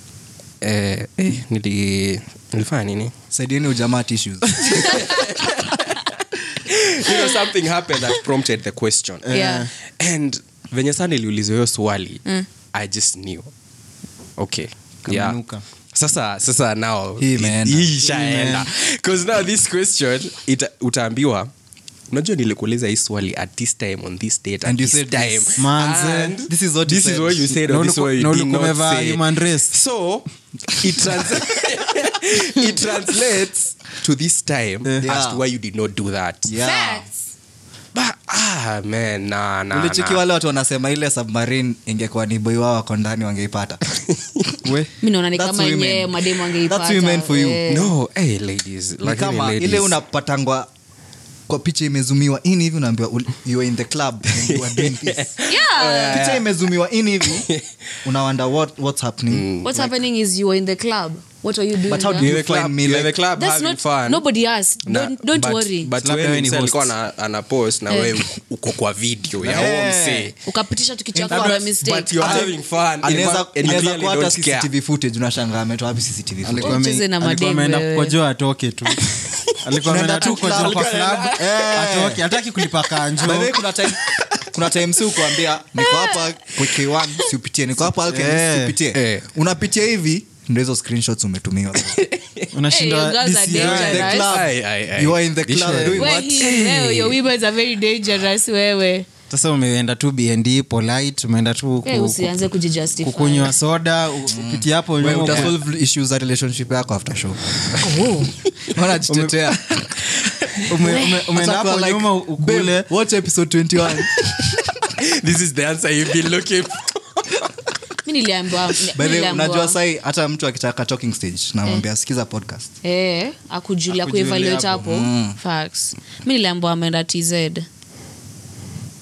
eh, eh, nili nilifanya nini saidieni ujamaa tissues you know, something happened that prompted the question Yeah. and venye saa niliulizwa hiyo swali i just knew okay yeah. Kamenuka. sasa sasa now Hii it- imeenda. hii ishaenda because now this question ita- utaambiwa unajua nilikuuliza hii swali at this time on this date at And you this said time this. Manze, And this is what you this is said. what you said or Na this uliku- what you na did ulikuwa not umevaa say. human dress. so it, trans- it translates to this time as Yeah. to why you did not do that yeah. But, ah, man, nah, nah, ulichiki nah. wale watu wanasema ile submarine ingekuwa ni boi wao wako ndani wangeipata We. mi naona ni That's kama women. yenyewe mademu Eh. That's women for you. angeipata No, hey, ladies, ni lakini kama ladies. ile unapatangwa kwa picha imezumiwa in hivi unaambiwa ul- you are in the club and you are doing this. Ah. picha imezumiwa in hivi unawanda what, what's happening Mm. what's happening is you are in the club what are you doing But how there? do You're the Find club- me you're like- the club That's having not- fun. nobody asked Na- don't, don't but- worry Eh. but Labda wewe wewe ni msee alikuwa host. ana- ana post na wewe uko kwa video ya huo Eh. msee. ukapitisha tukichako Labda- kwa but you're mistake having fun. Inaweza- And you inaweza clearly kuwa hata don't care. cctv footage unashangaa ametoa wapi cctv footage. Alikuwa ame- Ucheze na alikuwa mademu ameenda wewe. kukojoa atoke tu alikuwa Unaenda ameenda tu tu kukojoa club. kwa club atoke hataki kulipa By the kanjo way, kuna time- kuna timsi ukuambia niko hapa kwa K1, siupitie niko hapa Alchemist, Eh, siupitie eh. unapitia hivi ndo hizo screenshots umetumiwa Hey, unashinda you guys are DCI. dangerous. The club. Ai, ai, ai. You are in the club This doing one. what? Wewe hii, wewe, your women are very dangerous wewe sasa umeenda tu bnd polite umeenda tu ku- Eh, usianze kujijustify. kukunywa soda u- upitia hapo nyuma, uka- Mm. utasolve issues za relationship yako after show Oh. wanajitetea ume- ume- umeenda hapo nyuma u- ukule watch episode 21 this is the answer you've been looking for. Mi niliambiwa- mi by the way niliambiwa- unajua sai hata mtu akitaka talking stage namwambia sikiza podcast Eh, akujulia Akujulia kuevaluate hapo. hapo Mm. Facts. mi niliambiwa ameenda tz alikuwa